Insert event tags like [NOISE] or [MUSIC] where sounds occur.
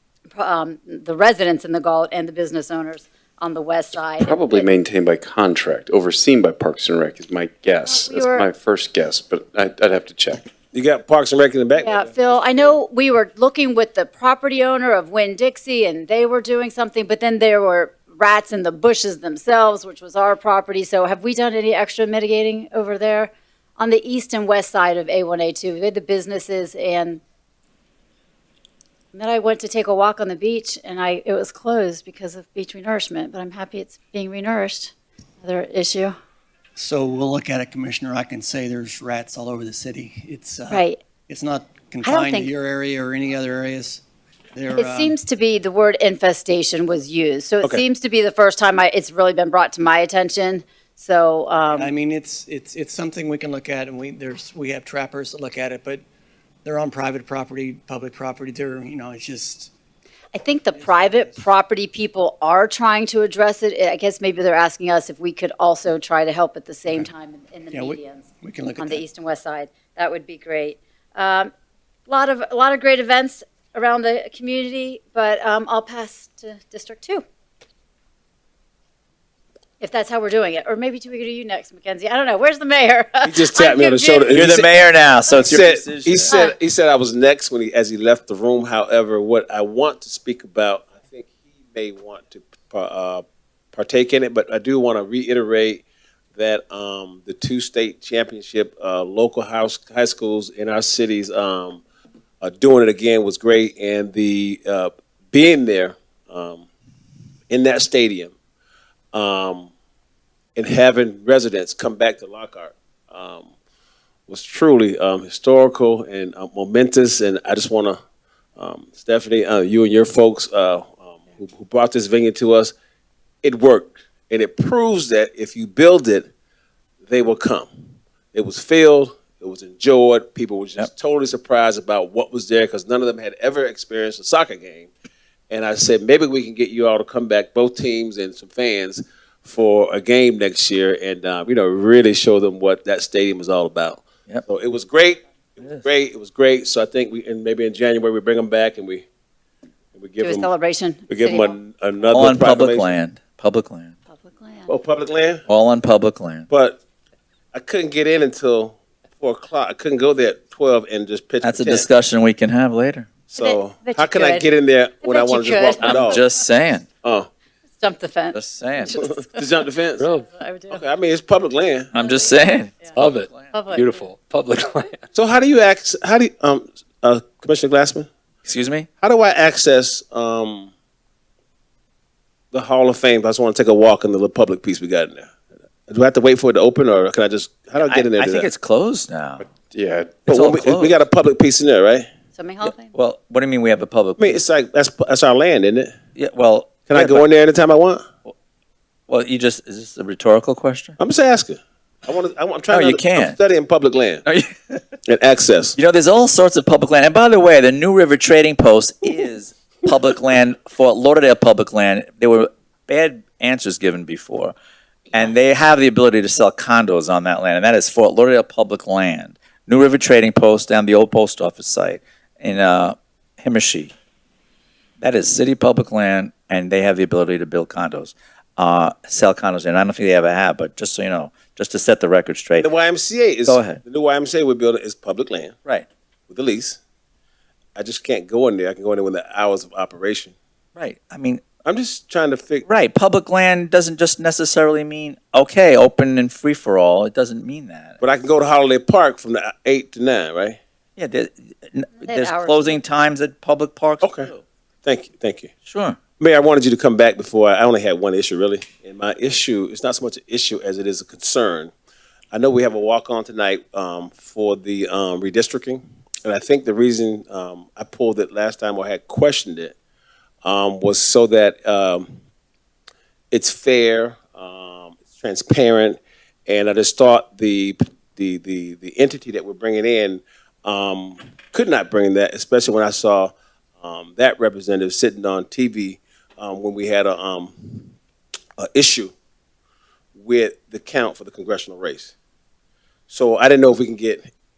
um, the residents in the Galt and the business owners on the west side. Probably maintained by contract, overseen by Parks and Rec is my guess. We That's were- my first guess, but I, I'd have to check. You got Parks and Rec in the back? Yeah, Phil, I know we were looking with the property owner of Winn-Dixie, and they were doing something, but then there were rats in the bushes themselves, which was our property, so have we done any extra mitigating over there? On the east and west side of A1, A2, we had the businesses, and and then I went to take a walk on the beach, and I, it was closed because of beach renourishment, but I'm happy it's being renourished, another issue. So we'll look at it, Commissioner. I can say there's rats all over the city. It's, uh, Right, it's not confined to think- your area or any other areas. They're, It um, seems to be the word infestation was used, so it Okay. seems to be the first time I, it's really been brought to my attention. So, um, I mean, it's, it's, it's something we can look at and we, there's, we have trappers that look at it, but they're on private property, public property. They're, you know, it's just, I think the private property people are trying to address it. I guess maybe they're asking us if we could also try to help at the same time in- in the Yeah, we- medians we can look on at the that. east and west side. That would be great. Um, lot of, a lot of great events around the community, but, um, I'll pass to District Two. If that's how we're doing it, or maybe do we go to you next, Mackenzie? I don't know. Where's the mayor? He just [LAUGHS] tapped me on the shoulder. You're the mayor now, so it's your said, decision. he said he said I was next when he as he left the room. However, what I want to speak about, I think he may want to uh, partake in it, but I do want to reiterate that um, the two state championship uh, local house high schools in our cities um, uh, doing it again was great, and the uh, being there um, in that stadium um, and having residents come back to Lockhart. Um, was truly um, historical and uh, momentous. And I just want to, um, Stephanie, uh, you and your folks uh, um, who, who brought this venue to us, it worked. And it proves that if you build it, they will come. It was filled, it was enjoyed. People were just totally surprised about what was there because none of them had ever experienced a soccer game. And I said, maybe we can get you all to come back, both teams and some fans, for a game next year and, uh, you know, really show them what that stadium is all about. Yep. So it was great. It was great. It was great. So I think we, and maybe in January, we bring them back and we, we Do give a them, celebration. we give City Hall, them an, another All on public proclamation. land, public land, Public land. Oh, public land? all on public land. But I couldn't get in until four o'clock. I couldn't go there at twelve and just pitch. That's for a 10. discussion we can have later. So Bet- bet how you can I could. get in there when I bet you want to just could. walk my I'm dog? just saying, uh, [LAUGHS] Stump the fence. just saying. to jump the fence. I would do. Okay, I mean it's public land. I'm just saying. Love it. Public. Beautiful. Public [LAUGHS] land. So how do you access? How do you, um uh, Commissioner Glassman? Excuse me? How do I access um the Hall of Fame? If I just want to take a walk in the little public piece we got in there. Do I have to wait for it to open, or can I just? How do I I get in there? I to think that? it's closed now. Yeah, But it's when all we, we closed. got a public piece in there, right? Something Hall of Fame? Well, what do you mean we have a public? I mean, it's like that's that's our land, isn't it? Yeah, well. Can I yeah, go but- in there anytime I want? Well, you just, is this a rhetorical question? I'm just asking. I want to. I'm trying. No, to you can't. I'm studying public land Are you- and access. You know, there's all sorts of public land. And by the way, the New River Trading Post is public land, Fort Lauderdale public land. There were bad answers given before. And they have the ability to sell condos on that land, and that is Fort Lauderdale public land. New River Trading Post down the old post office site in uh, Himmershey. That is city public land, and they have the ability to build condos, uh, sell condos. And I don't think they ever have, but just so you know, just to set the record straight. The YMCA is Go ahead. the new YMCA we're building is public land Right, with the lease. I just can't go in there. I can go in there when the hours of operation. right. I mean, I'm just trying to figure. Right. Public land doesn't just necessarily mean, okay, open and free for all. It doesn't mean that. But I can go to Holiday Park from the eight to nine, right? Yeah, there, n- there's hours. closing times at public parks. Okay. too. Thank you. Thank you. Sure. Mayor, I wanted you to come back before. I only had one issue, really. And my issue, it's not so much an issue as it is a concern. I know we have a walk-on tonight um, for the um, redistricting. And I think the reason um, I pulled it last time or had questioned it um, was so that um, it's fair, um, it's transparent. And I just thought the, the, the, the entity that we're bringing in um, could not bring that, especially when I saw um, that representative sitting on TV um, when we had a, um, a issue with the count for the congressional race. So I didn't know if we can get